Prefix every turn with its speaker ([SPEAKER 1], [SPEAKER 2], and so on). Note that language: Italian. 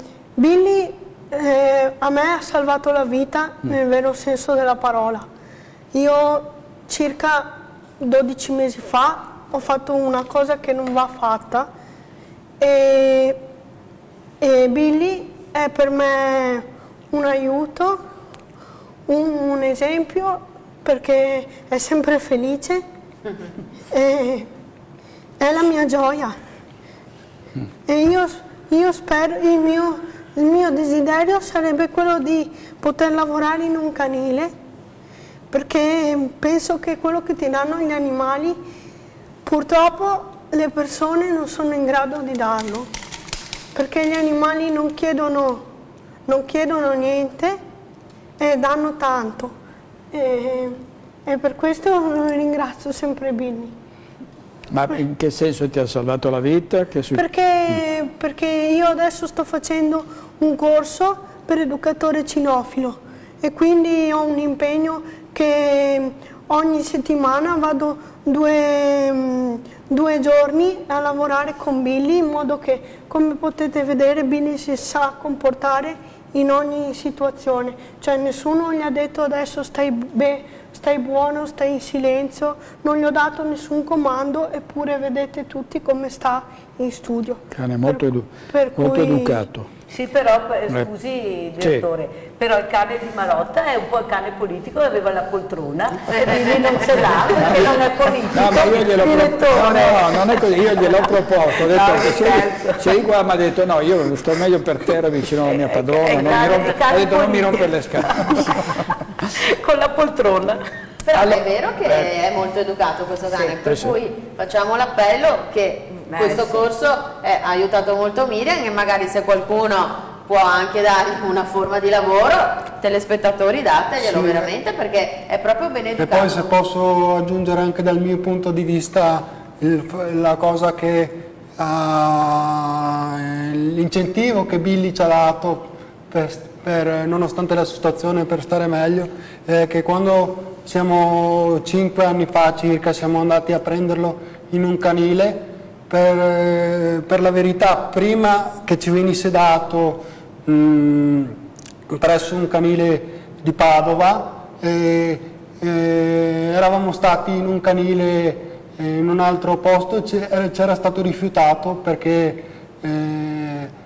[SPEAKER 1] Billy eh, a me ha salvato la vita mm. nel vero senso della parola. Io circa 12 mesi fa ho fatto una cosa che non va fatta e E Billy è per me un aiuto, un, un esempio perché è sempre felice e è la mia gioia. E io, io spero, il mio, il mio desiderio sarebbe quello di poter lavorare in un canile perché penso che quello che ti danno gli animali purtroppo le persone non sono in grado di darlo perché gli animali non chiedono, non chiedono niente e danno tanto e, e per questo ringrazio sempre Billy.
[SPEAKER 2] Ma in che senso ti ha salvato la vita?
[SPEAKER 1] Perché, perché io adesso sto facendo un corso per educatore cinofilo e quindi ho un impegno che ogni settimana vado due, due, giorni a lavorare con Billy in modo che, come potete vedere, Billy si sa comportare in ogni situazione. Cioè nessuno gli ha detto adesso stai, beh, stai buono, stai in silenzio, non gli ho dato nessun comando eppure vedete tutti come sta in studio.
[SPEAKER 2] Cane molto, edu per molto cui... educato.
[SPEAKER 3] Sì, però, eh, eh, scusi direttore, sì. però il cane di Marotta è un po' il cane politico, aveva la poltrona e quindi non ce l'ha perché non è politico.
[SPEAKER 2] No, ma io glielo no, no, non è così, io gliel'ho proposto, ho detto no, se, se qua mi ha detto no, io sto meglio per terra vicino alla mia padrona, non mi rompe, ha detto non mi rompe le scatole.
[SPEAKER 3] Con la poltrona.
[SPEAKER 4] Però allora, è vero che eh, è molto educato questo cane, sì, per sì. cui facciamo l'appello che Beh, questo sì. corso eh, ha aiutato molto Miriam e magari se qualcuno può anche dare una forma di lavoro, telespettatori dateglielo sì. veramente perché è proprio ben educato.
[SPEAKER 5] E poi se posso aggiungere anche dal mio punto di vista il, la cosa che uh, l'incentivo che Billy ci ha dato per, per, nonostante la situazione per stare meglio è che quando siamo cinque anni fa circa, siamo andati a prenderlo in un canile. Per, per la verità, prima che ci venisse dato mh, mm, presso un canile di Padova, eh, eh, eravamo stati in un canile eh, in un altro posto e c'era stato rifiutato perché, eh,